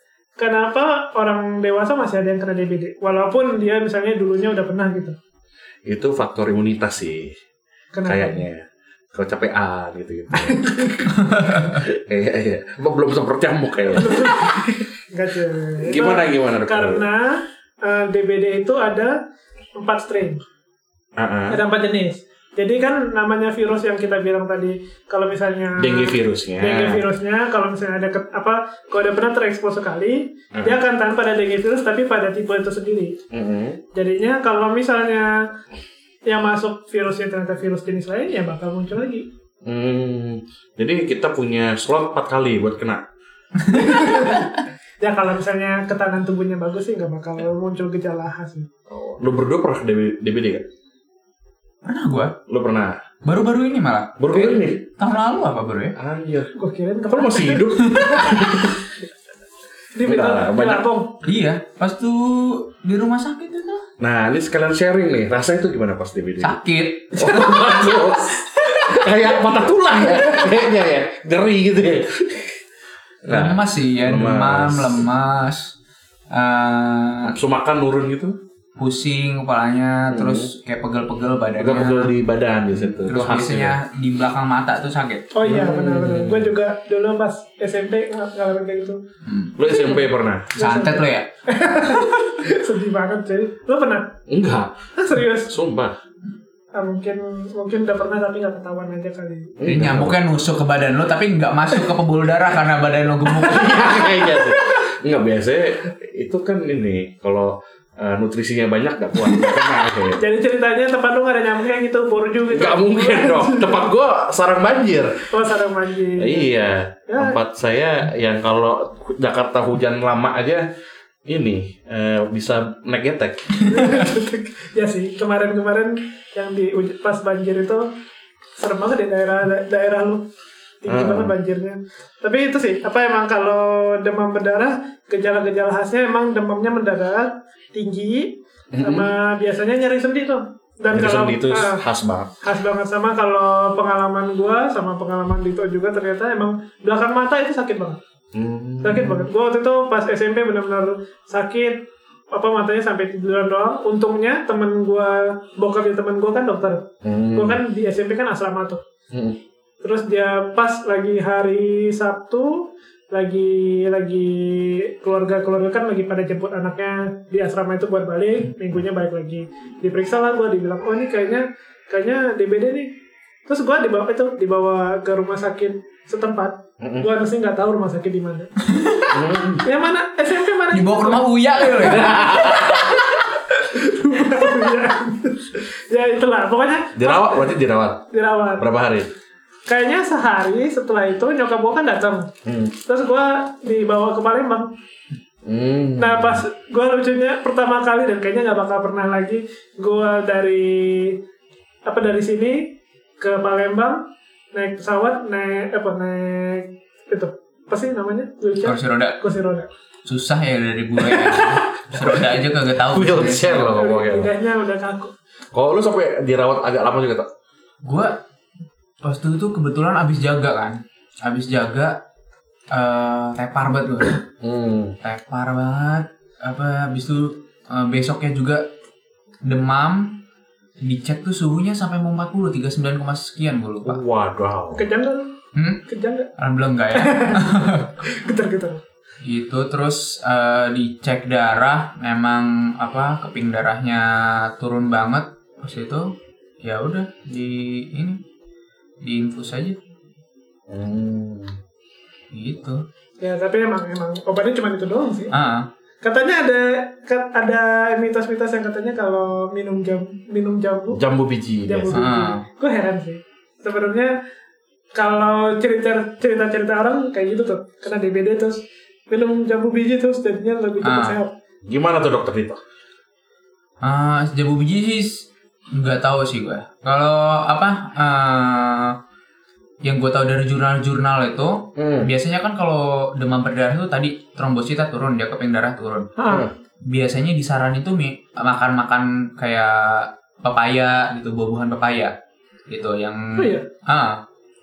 Kenapa orang dewasa masih ada yang kena DBD? Walaupun dia misalnya dulunya udah pernah gitu. Itu faktor imunitas sih. Kenapa? kayaknya kalau capean gitu gitu iya iya Emang belum semprot nyamuk kayaknya Nggak, cuy. Itu gimana gimana dokter Karena eh, DBD itu ada empat strain. Ah, ah. Ada empat jenis. Jadi kan namanya virus yang kita bilang tadi. Kalau misalnya... dengue virusnya dengue virusnya kalau misalnya ada ke- apa kalau udah pernah terekspos sekali Hmm. dia akan tahan pada dengue virus tapi pada tipe itu sendiri Mm-mm. jadinya kalau misalnya yang masuk virusnya ternyata virus jenis lain ya bakal muncul lagi Hmm. jadi kita punya slot 4 kali buat kena ya kalau misalnya ketahanan tubuhnya bagus sih nggak bakal muncul gejala khas lu berdua pernah DB- DBD gak? Pernah gue. lu pernah Baru-baru ini malah. baru kali ini Tahun lalu apa baru ya? anjir gue kirain kok lu kemarin masih hidup di Enggak, Bintang- di banyak. Lampung Iya. Pas tuh di rumah sakit itu nah ini sekalian sharing nih rasanya itu gimana pas DBD sakit. Oh, bagus. kayak patah tulang ya kayaknya ya nyeri gitu ya Nah, Lemas sih ya, lemas. demam, lemas. Eh, nafsu makan nurun gitu pusing kepalanya, terus kayak pegel-pegel badannya. agak pegel di ya. badan di situ Terus biasanya di belakang mata tuh sakit. oh Hmm. iya benar-benar gue juga dulu pas SMP ng- ngalamin kayak gitu Hmm. lu SMP pernah Santet lo ya. sedih banget jadi lo pernah enggak Hah, serius sumpah Ah, mungkin mungkin udah pernah tapi nggak ketahuan aja kali Jadi nyamuknya nusuk ke badan lo tapi nggak masuk ke pembuluh darah karena badan lo gemuk. Iya, kayaknya sih enggak biasanya itu kan ini kalau eh, nutrisinya banyak gak kuat nggak kena kayak. Jadi ceritanya tempat lu gak ada nyamuk kayak gitu, borju gitu. Nggak mungkin dong tempat gua sarang banjir Oh, sarang mandi. iya Ya. tempat saya yang kalau Jakarta hujan lama aja ini eh, bisa naik getek ya sih, kemarin-kemarin yang di uj- pas banjir itu serem banget di daerah da- daerah lu. Tinggi Ah. banget banjirnya. Tapi itu sih, apa emang kalau demam berdarah, gejala-gejala khasnya emang demamnya mendadak, tinggi, sama biasanya nyeri sendi tuh. Dan Jadi kalau Hmm. sendi itu ah, khas banget khas banget sama kalau pengalaman gua sama pengalaman Dito juga ternyata emang belakang mata itu sakit banget. Hmm. sakit banget gue waktu itu pas SMP benar-benar sakit apa matanya sampai tiduran doang untungnya temen gue bokapnya temen gue kan dokter Hmm. gue kan di SMP kan asrama tuh Hmm. terus dia pas lagi hari Sabtu lagi lagi keluarga keluarga kan lagi pada jemput anaknya di asrama itu buat balik minggunya balik lagi diperiksa lah gue dibilang oh ini kayaknya kayaknya DBD nih terus gue dibawa itu dibawa ke rumah sakit setempat Mm-mm. gue asli nggak tahu rumah sakit di mana Hmm. ya mana SMP mana Dibawa ke rumah Uya kali loh ya. ya itulah pokoknya Dirawat, berarti dirawat. dirawat Berapa hari? kayaknya sehari setelah itu nyokap gue kan datang Hmm. terus gue dibawa ke Palembang Hmm. Nah pas gue lucunya pertama kali dan kayaknya nggak bakal pernah lagi gue dari apa dari sini ke Palembang naik pesawat naik apa naik itu apa sih namanya wheelchair Kursi roda. kursi roda Susah ya dari gue. ya. Kursi roda aja kagak tahu. Wheelchair loh ngomongnya. lidahnya Iya, udah kaku Kalau lu sampai dirawat agak lama juga tak? Gue waktu itu kebetulan abis jaga kan. Abis jaga eh tepar banget gue. Hmm. Tepar banget. Apa abis itu eh, besoknya juga demam dicek tuh suhunya sampai mau 40 39, sekian gue lupa Waduh. kejang nggak lu? hmm? kejang nggak Alhamdulillah enggak ya getar getar gitu terus eh, dicek darah memang apa keping darahnya turun banget pas itu ya udah di ini di infus aja Hmm. gitu ya tapi emang emang obatnya cuma itu doang sih ah katanya ada ka- ada mitos-mitos yang katanya kalau minum jam minum jambu Jambu biji Jambu biasa. biji. Ah. Gue heran sih. Sebenarnya kalau cerita cerita cerita orang kayak gitu tuh, kena DBD terus minum jambu biji terus jadinya lebih cepat Ah. sehat. Gimana tuh dokter Dito? ah jambu biji sih s- nggak tahu sih gue kalau apa eh, yang gue tahu dari jurnal-jurnal itu Hmm. biasanya kan kalau demam berdarah itu tadi trombosita turun dia keping darah turun Ah, Hmm. biasanya disaran itu mi- makan-makan kayak pepaya gitu buah-buahan pepaya gitu yang oh iya. ah